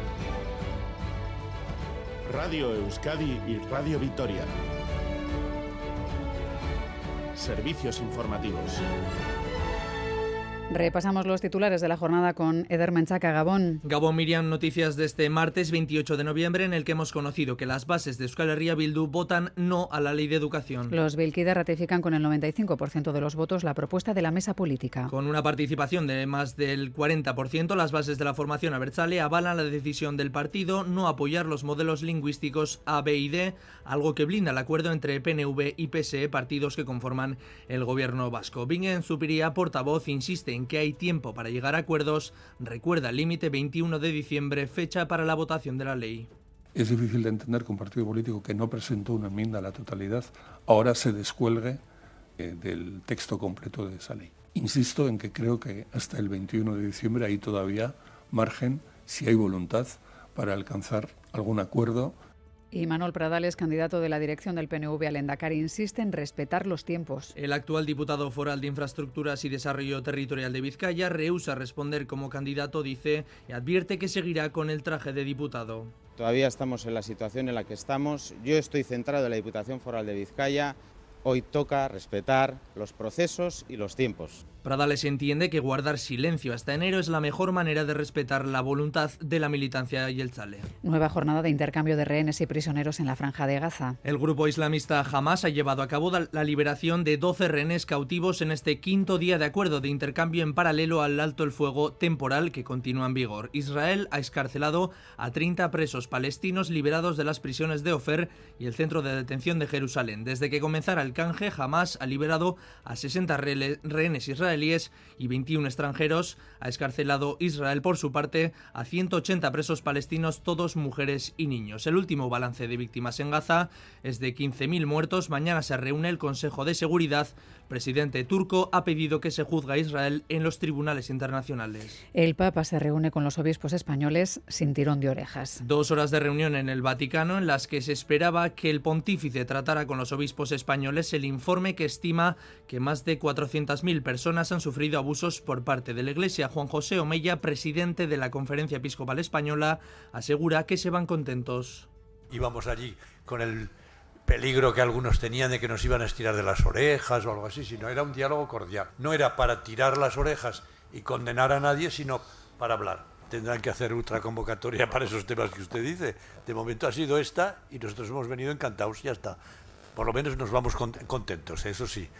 Radio Euskadi y Radio Vitoria. Servicios informativos. Repasamos los titulares de la jornada con Eder Menchaca, Gabón. Gabón Miriam, noticias de este martes 28 de noviembre en el que hemos conocido que las bases de Euskal Herria Bildu votan no a la ley de educación. Los Bilkide ratifican con el 95% de los votos la propuesta de la mesa política. Con una participación de más del 40%, las bases de la formación Abertzale avalan la decisión del partido no apoyar los modelos lingüísticos A, B y D, algo que blinda el acuerdo entre PNV y PSE, partidos que conforman el gobierno vasco. Bingen Zupiría, portavoz, insiste en que hay tiempo para llegar a acuerdos, recuerda el límite 21 de diciembre, fecha para la votación de la ley. Es difícil de entender que un partido político que no presentó una enmienda a la totalidad ahora se descuelgue eh, del texto completo de esa ley. Insisto en que creo que hasta el 21 de diciembre hay todavía margen, si hay voluntad, para alcanzar algún acuerdo y Manuel Pradales, candidato de la dirección del PNV al Endacari, insiste en respetar los tiempos. El actual diputado foral de Infraestructuras y Desarrollo Territorial de Vizcaya rehúsa responder como candidato, dice, y advierte que seguirá con el traje de diputado. Todavía estamos en la situación en la que estamos. Yo estoy centrado en la Diputación Foral de Vizcaya. Hoy toca respetar los procesos y los tiempos. Pradales entiende que guardar silencio hasta enero es la mejor manera de respetar la voluntad de la militancia y el chale. Nueva jornada de intercambio de rehenes y prisioneros en la franja de Gaza. El grupo islamista Hamas ha llevado a cabo la liberación de 12 rehenes cautivos en este quinto día de acuerdo de intercambio en paralelo al alto el fuego temporal que continúa en vigor. Israel ha escarcelado a 30 presos palestinos liberados de las prisiones de Ofer y el centro de detención de Jerusalén. Desde que comenzara el canje, Hamas ha liberado a 60 rehenes israelíes y 21 extranjeros. Ha escarcelado Israel por su parte a 180 presos palestinos, todos mujeres y niños. El último balance de víctimas en Gaza es de 15.000 muertos. Mañana se reúne el Consejo de Seguridad presidente turco ha pedido que se juzgue a Israel en los tribunales internacionales. El Papa se reúne con los obispos españoles sin tirón de orejas. Dos horas de reunión en el Vaticano en las que se esperaba que el pontífice tratara con los obispos españoles el informe que estima que más de 400.000 personas han sufrido abusos por parte de la Iglesia. Juan José Omeya, presidente de la Conferencia Episcopal Española, asegura que se van contentos. Íbamos allí con el peligro que algunos tenían de que nos iban a estirar de las orejas o algo así, sino era un diálogo cordial. No era para tirar las orejas y condenar a nadie, sino para hablar. Tendrán que hacer otra convocatoria para esos temas que usted dice. De momento ha sido esta y nosotros hemos venido encantados, ya está. por lo menos nos vamos contentos, eso sí.